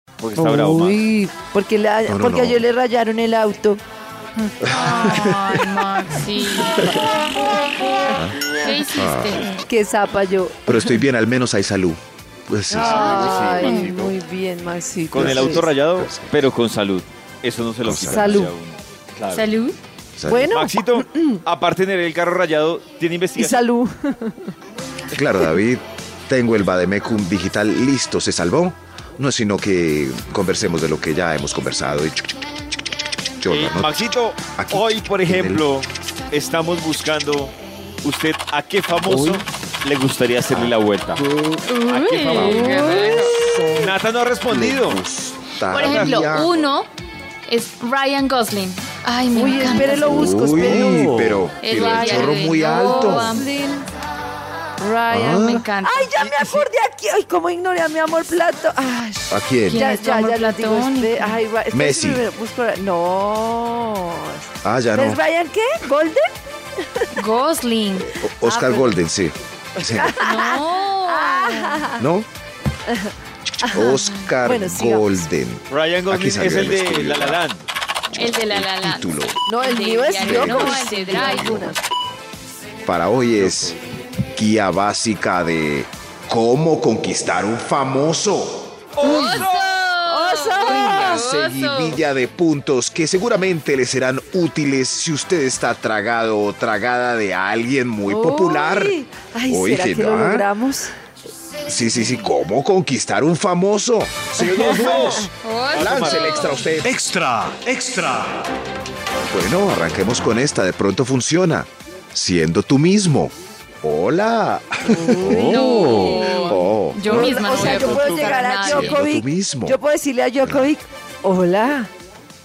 Porque está bravo, ma. Uy, porque, la, No, no, porque no. a yo le rayaron el auto. Ay, Maxi. ¿Qué hiciste? Qué zapa yo. Pero estoy bien, al menos hay salud. Pues sí, sí. Ay, sí, Maxito. muy bien, Maxito. Con el sí. auto rayado, pero con salud. Eso no se lo Con quita. salud. a uno. Claro. Salud. salud. Bueno, Maxito, aparte de tener el carro rayado, tiene y investigación. salud. Claro, David, tengo el Bademecum digital listo, se salvó. No es sino que conversemos de lo que ya hemos conversado. y chuc, chuc, chuc, chuc, chuc, chuc, yo Eh, la noto. Maxito, Aquí, hoy, por en el- ejemplo, estamos buscando usted a qué famoso le gustaría hacerle la vuelta. ¿A qué famoso? ¿eh? Nata no ha respondido. Le gustaría- Por ejemplo, uno es Ryan Gosling. Ay, me Uy, encanta. espere, lo busco, espere. Uy, pero Es tiró el Ryan chorro muy alto. Reynolds. Ryan, me encanta. Ay, ya me acordé aquí. Ay, cómo ignoré a mi amor plato. Ay, ¿A quién? ¿Quién? ya, es tu ya, amor ya lo digo. platónico? Este, ay, va- espere, Messi. espere, busco- no. Ah, ya no. ¿Es Ryan qué? ¿Golden? Gosling. O- Oscar Golden, sí. Sí. No. ¿No? Oscar Bueno, sigamos. Golden. Ryan Aquí Gosling salió es el el de escribir. La La Land. el de la la El la. título No, el De mío es Diana, yo. no, el de Drive. para hoy es guía básica de cómo conquistar un famoso. ¡Oso! Una ¡Oso! seguidilla de puntos que seguramente le serán útiles si usted está tragado o tragada de alguien muy popular. Ay, Hoy, ¿será que lo ¿verdad? logramos? Sí, sí, sí, cómo conquistar un famoso. Señor dos. ¡Oso! Lance el extra a usted. Extra, extra. Bueno, arranquemos con esta, de pronto funciona. Siendo tú mismo. Hola. Oh. Yo misma o no sea, voy a yo puedo contar llegar a nadie. Siendo Djokovic. tú mismo. Yo puedo decirle a Djokovic, hola.